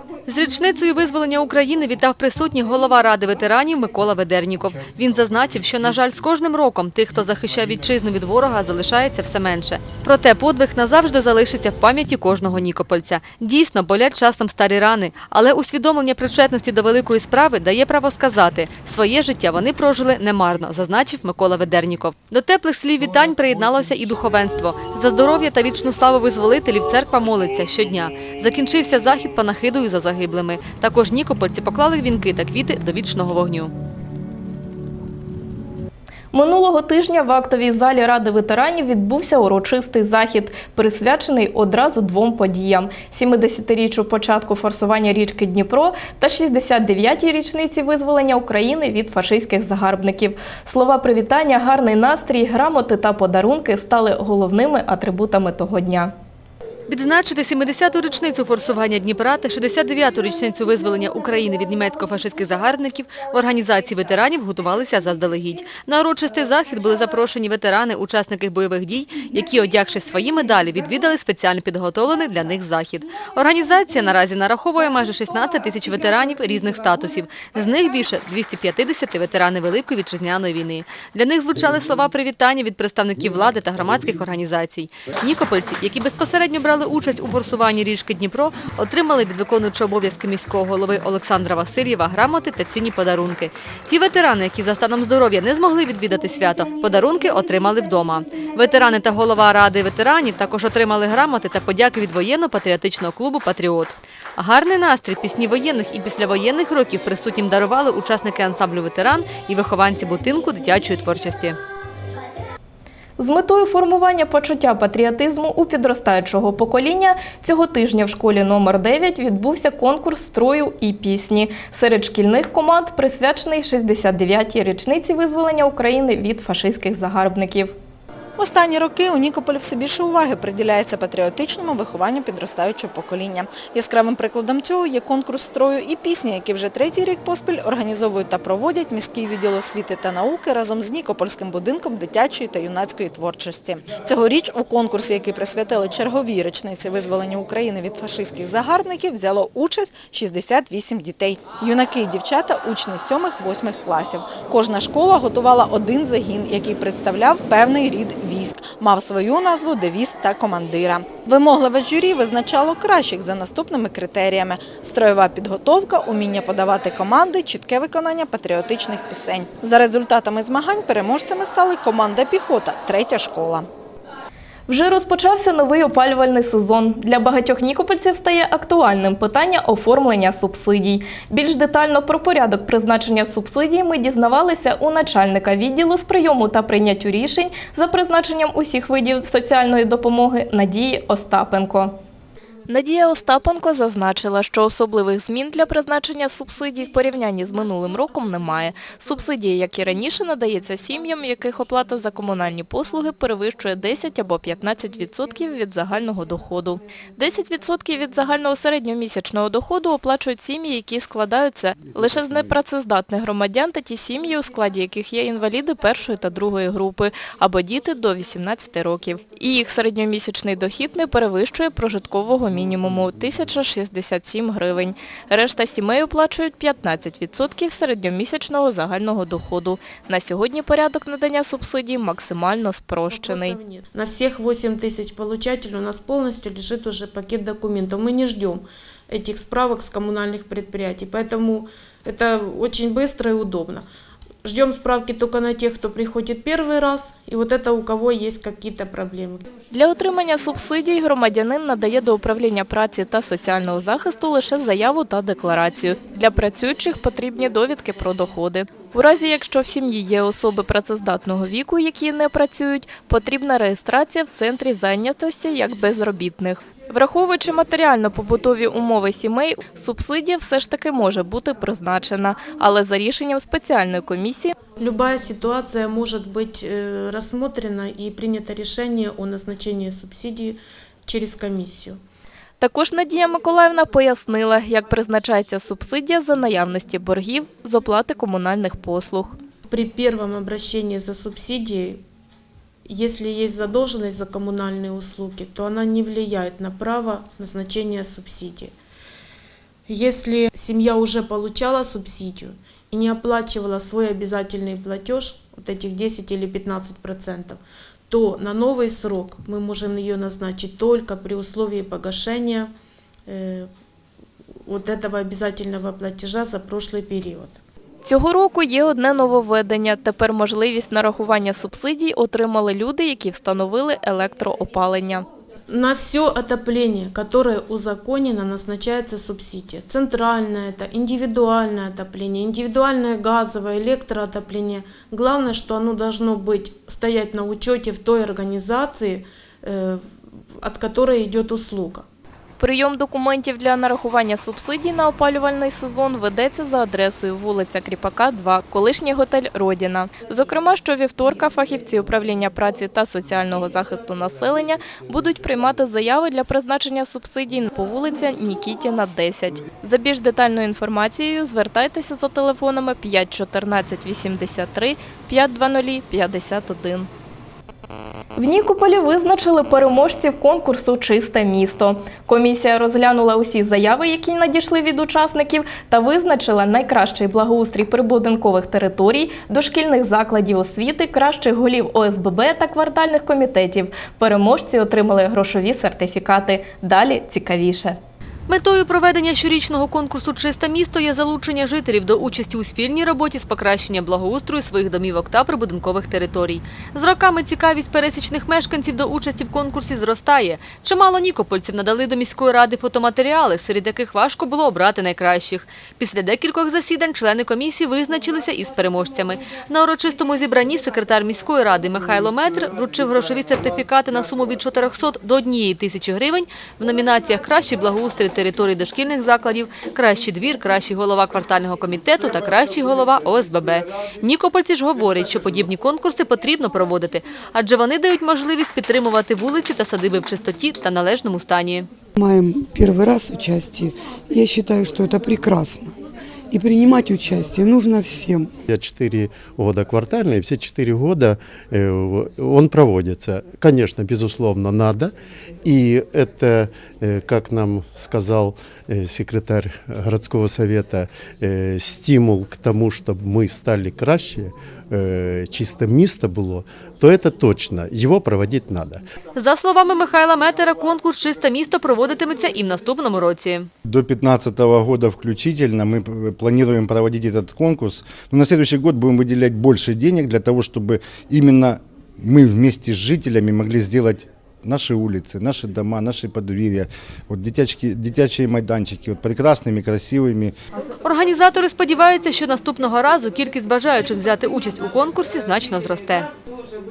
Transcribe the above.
З річницею визволення України вітав присутніх голова Ради ветеранів Микола Ведерніков. Він зазначив, що, на жаль, з кожним роком тих, хто захищав вітчизну від ворога, залишається все менше. Проте подвиг назавжди залишиться в пам'яті кожного нікопольця. Дійсно, болять часом старі рани, але усвідомлення причетності до великої справи дає право сказати, своє життя вони прожили немарно, зазначив Микола Ведерніков. До теплих слів вітань приєдналося і духовенство. За здоров'я та вічну славу визволителів церква молиться щодня. Закінчився захід панахидою за загиблими. Також нікопольці поклали вінки та квіти до вічного вогню. Минулого тижня в актовій залі Ради ветеранів відбувся урочистий захід, присвячений одразу двом подіям: 70-річчю початку форсування річки Дніпро та 69-й річниці визволення України від фашистських загарбників. Слова привітання, гарний настрій, грамоти та подарунки стали головними атрибутами того дня. Відзначити 70-ту річницю форсування Дніпра та 69-ту річницю визволення України від німецько-фашистських загарбників в організації ветеранів готувалися заздалегідь. На урочистий захід були запрошені ветерани, учасники бойових дій, які, одягши свої медалі, відвідали спеціально підготовлений для них захід. Організація наразі нараховує майже 16 тисяч ветеранів різних статусів. З них більше 250 ветерани Великої вітчизняної війни. Для них звучали слова привітання від представників влади та громадських організацій. Нікопольці, які безпосередньо брали участь у форсуванні річки Дніпро, отримали від виконуючого обов'язки міського голови Олександра Васильєва грамоти та цінні подарунки. Ті ветерани, які за станом здоров'я не змогли відвідати свято, подарунки отримали вдома. Ветерани та голова ради ветеранів також отримали грамоти та подяки від воєнно-патріотичного клубу Патріот. Гарний настрій пісні воєнних і післявоєнних років присутнім дарували учасники ансамблю ветеран і вихованці будинку дитячої творчості. З метою формування почуття патріотизму у підростаючого покоління цього тижня в школі номер 9 відбувся конкурс строю і пісні серед шкільних команд, присвячений 69-й річниці визволення України від фашистських загарбників. Останні роки у Нікополі все більше уваги приділяється патріотичному вихованню підростаючого покоління. Яскравим прикладом цього є конкурс строю і пісні, які вже третій рік поспіль організовують та проводять міський відділ освіти та науки разом з Нікопольським будинком дитячої та юнацької творчості. Цьогоріч у конкурсі, який присвятили черговій річниці визволення України від фашистських загарбників, взяло участь 68 дітей. Юнаки і дівчата – учні 7-8 класів. Кожна школа готувала один загін, який представляв певний рід військ, мав свою назву, девіз та командира. Вимогливе журі визначало кращих за наступними критеріями: строєва підготовка, уміння подавати команди, чітке виконання патріотичних пісень. За результатами змагань переможцями стали команда піхота, третя школа. Вже розпочався новий опалювальний сезон. Для багатьох нікопольців стає актуальним питання оформлення субсидій. Більш детально про порядок призначення субсидій ми дізнавалися у начальника відділу з прийому та прийняттю рішень за призначенням усіх видів соціальної допомоги Надії Остапенко. Надія Остапенко зазначила, що особливих змін для призначення субсидій в порівнянні з минулим роком немає. Субсидія, як і раніше, надається сім'ям, яких оплата за комунальні послуги перевищує 10 або 15% від загального доходу. 10% від загального середньомісячного доходу оплачують сім'ї, які складаються лише з непрацездатних громадян та ті сім'ї, у складі яких є інваліди першої та другої групи, або діти до 18 років. І їх середньомісячний дохід не перевищує прожиткового мінімуму – мінімуму 1067 гривень. Решта сімей оплачують 15% середньомісячного загального доходу. На сьогодні порядок надання субсидій максимально спрощений. На всіх 8 тисяч получателей у нас повністю лежить уже пакет документів. Ми не чекаємо цих справок з комунальних підприємств, тому це дуже швидко і удобно. Ждем справки только на тех, кто приходит первый раз, і вот это у кого є якісь проблеми. Для отримання субсидій громадянин надає до управління праці та соціального захисту лише заяву та декларацію. Для працюючих потрібні довідки про доходи. У разі, якщо в сім'ї є особи працездатного віку, які не працюють, потрібна реєстрація в центрі зайнятості як безробітних. Враховуючи матеріально-побутові умови сімей, субсидія все ж таки може бути призначена, але за рішенням спеціальної комісії Любая ситуация может быть э, рассмотрена и принято решение о назначении субсидии через комиссию. Також Надія Миколаївна пояснила, як призначається субсидія за наявності боргів з оплати комунальних послуг. При первом обращении за субсидией, если есть задолженность за коммунальные услуги, то она не влияет на право назначения субсидии. Если семья уже получала субсидию и не оплачивала свой обязательный платеж, вот этих 10 или 15 процентов, то на новый срок мы можем ее назначить только при условии погашения э, вот этого обязательного платежа за прошлый период. Цього року є одне нововведення. Тепер можливість нарахування субсидій отримали люди, які встановили електроопалення. На все отоплення, яке узаконено, назначається субсидія, центральне это, индивидуальное отопление, индивидуальное газовое, электроотопление. Главное, что оно должно быть, стоять на учеті в той організації, від э, которой йде услуга. Прийом документів для нарахування субсидій на опалювальний сезон ведеться за адресою вулиця Кріпака, 2, колишній готель Родіна. Зокрема, щовівторка фахівці управління праці та соціального захисту населення будуть приймати заяви для призначення субсидій по вулиці Нікітіна, 10. За більш детальною інформацією звертайтеся за телефонами 514 83 520 51. В Нікополі визначили переможців конкурсу Чисте місто. Комісія розглянула усі заяви, які надійшли від учасників, та визначила найкращий благоустрій прибудинкових територій, дошкільних закладів освіти, кращих голів ОСББ та квартальних комітетів. Переможці отримали грошові сертифікати. Далі цікавіше. Метою проведення щорічного конкурсу «Чисте місто» є залучення жителів до участі у спільній роботі з покращення благоустрою своїх домівок та прибудинкових територій. З роками цікавість пересічних мешканців до участі в конкурсі зростає. Чимало нікопольців надали до міської ради фотоматеріали, серед яких важко було обрати найкращих. Після декількох засідань члени комісії визначилися із переможцями. На урочистому зібранні секретар міської ради Михайло Метр вручив грошові сертифікати на суму від 400 до 1 тисячі гривень в номінаціях «Кращий благоустрій територій дошкільних закладів», «Кращий двір», «Кращий голова квартального комітету» та «Кращий голова ОСББ». Нікопольці ж говорять, що подібні конкурси потрібно проводити, адже вони дають можливість підтримувати вулиці та садиби в чистоті та належному стані. Маємо перший раз участь. Я вважаю, що це прекрасно и принимать участие нужно всем. Я 4 года квартальные, все 4 года э, он проводится. Конечно, безусловно, надо. И это, э, как нам сказал э, секретарь городского совета, стимул к тому, чтобы мы стали краще, Э, чисте місто було, то це точно його проводити треба. За словами Михайла Метера, конкурс чисте місто проводитиметься і в наступному році. До 2015 року включительно ми э, плануємо проводити цей конкурс. Но на наступний рік будемо виділяти більше грошей для того, щоб саме ми вместе з жителями могли зробити Наші улицы, наші дома, наши подвір'я, от дитячі, дитячі майданчики, от прекрасними, красивими. Організатори сподіваються, що наступного разу кількість бажаючих взяти участь у конкурсі значно зросте.